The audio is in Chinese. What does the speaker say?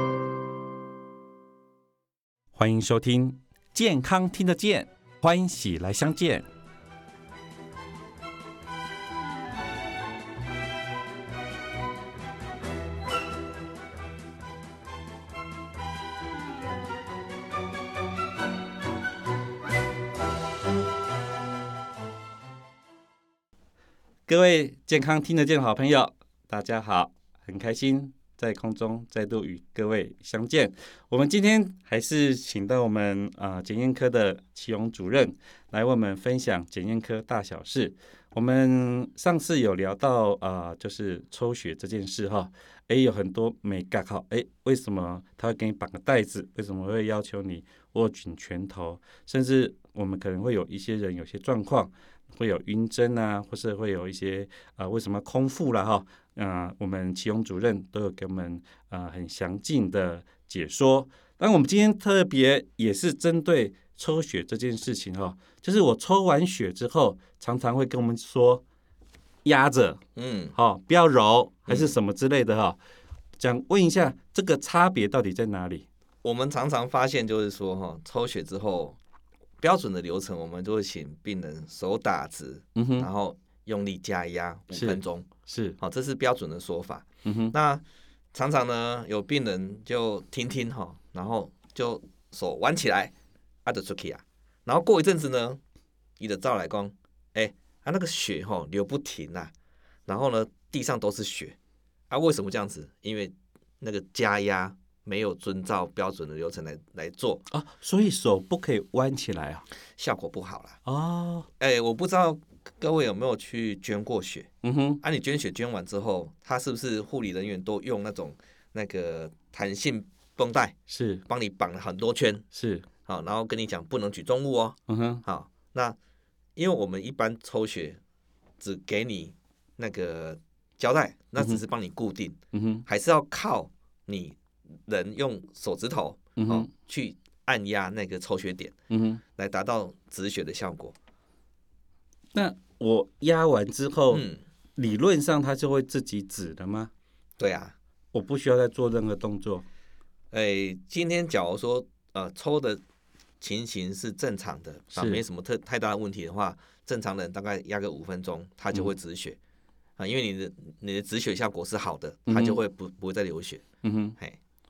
欢迎收听《健康听得见》，欢喜来相见。各位健康听得见的好朋友，大家好，很开心在空中再度与各位相见。我们今天还是请到我们啊检验科的齐荣主任来为我们分享检验科大小事。我们上次有聊到啊、呃就是抽血这件事哈，诶，有很多美感哈，诶，为什么他会给你绑个带子？为什么会要求你握紧拳头？甚至我们可能会有一些人有些状况，会有晕针啊，或是会有一些啊，为什么空腹了哈？啊、我们齐勇主任都有给我们啊很详尽的解说。那我们今天特别也是针对抽血这件事情哈、哦，就是我抽完血之后，常常会跟我们说压着，嗯，哈、不要揉，还是什么之类的哈、想问一下，这个差别到底在哪里？我们常常发现就是说哈，抽血之后标准的流程，我们就会请病人手打直，嗯哼，然后用力加压五是分钟，是，好，这是标准的说法。嗯哼，那常常呢，有病人就听听哈，然后就手弯起来，啊就出去啊，然后过一阵子呢，伊的照来讲，哎、啊那个血哈流不停啊，然后呢地上都是血，啊为什么这样子？因为那个加压没有遵照标准的流程来来做，啊，所以手不可以弯起来啊。效果不好啦。哦，哎、我不知道各位有没有去捐过血嗯哼，啊？你捐血捐完之后，他是不是护理人员都用那种那个弹性绷带是帮你绑了很多圈？是，好，然后跟你讲不能举重物哦。嗯哼，好，那因为我们一般抽血只给你那个胶带，那只是帮你固定，嗯哼，还是要靠你人用手指头嗯哦哼，去按压那个抽血点，嗯哼。来达到止血的效果。那我压完之后，嗯，理论上它就会自己止的吗？对啊。我不需要再做任何动作。哎，今天假如说呃抽的情形是正常的，啊，是没什么特太大的问题的话，正常人大概压个五分钟，它就会嗯止血、啊，因为你的你的止血效果是好的，它嗯哼就会不不会再流血。嗯哼。嘿，